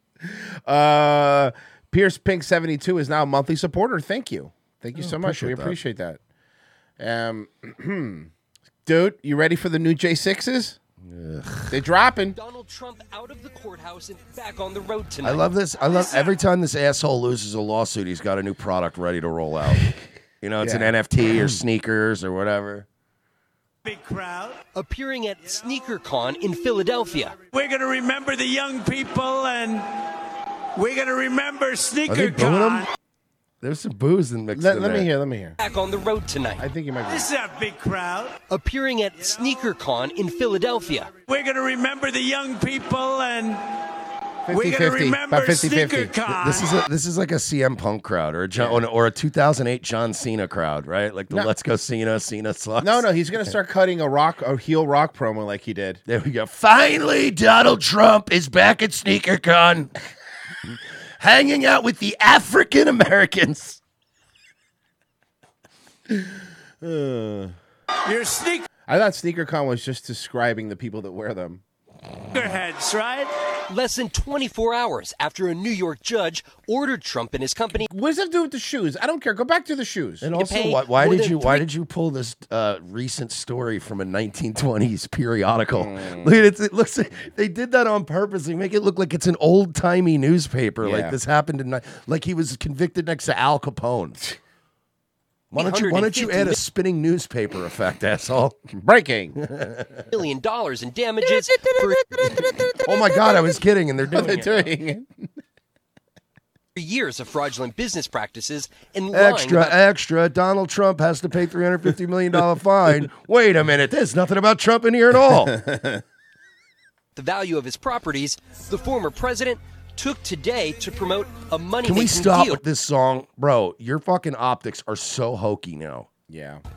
uh, Pierce Pink 72 is now a monthly supporter. Thank you. Thank you so much. We Oh, appreciate appreciate that. Um, dude, you ready for the new J6s? They're dropping. Donald Trump out of the courthouse and back on the road I tonight. love this. I love every time this asshole loses a lawsuit, he's got a new product ready to roll out. You know, it's Yeah. an NFT or sneakers or whatever. Big crowd. Appearing at SneakerCon in Philadelphia. We're going to remember the young people and we're going to remember Are they sneaker booing him? con. There's some booze in mixed Let, in let me there. hear. Let me hear. Back on the road tonight. I think you might be. This is a big crowd. Appearing at SneakerCon in Philadelphia. We're going to remember the young people and we're 50 going to 50. remember About 50 sneaker 50. con. This is a, this is like a CM Punk crowd or a John, or a 2008 John Cena crowd, right? Like the No. Let's Go Cena, Cena sucks. No, no, he's going to start cutting a rock, a heel rock promo like he did. There we go. Finally, Donald Trump is back at SneakerCon, hanging out with the African Americans. Your sneaker I thought SneakerCon was just describing the people that wear them. heads, right? Less than 24 hours after a New York judge ordered Trump and his company What does that do with the shoes? I don't care. Go back to the shoes. And also, pay why, why more did than you why did you pull this uh, recent story from a 1920s periodical? Look, it's, it looks they did that on purpose. They make it look like it's an old timey newspaper. Yeah. Like this happened in ni- like he was convicted next to Al Capone. Why don't you Why don't you add a spinning newspaper effect, asshole? Breaking. million dollars in damages for Oh my God, I was kidding, and they're doing They're it. doing it. years of fraudulent business practices and lying Extra, about extra. Donald Trump has to pay $350 million fine. Wait a minute. There's nothing about Trump in here at all. the value of his properties. The former president took today to promote a money Can we making stop deal, with this song? Bro, your fucking optics are so hokey now. Yeah.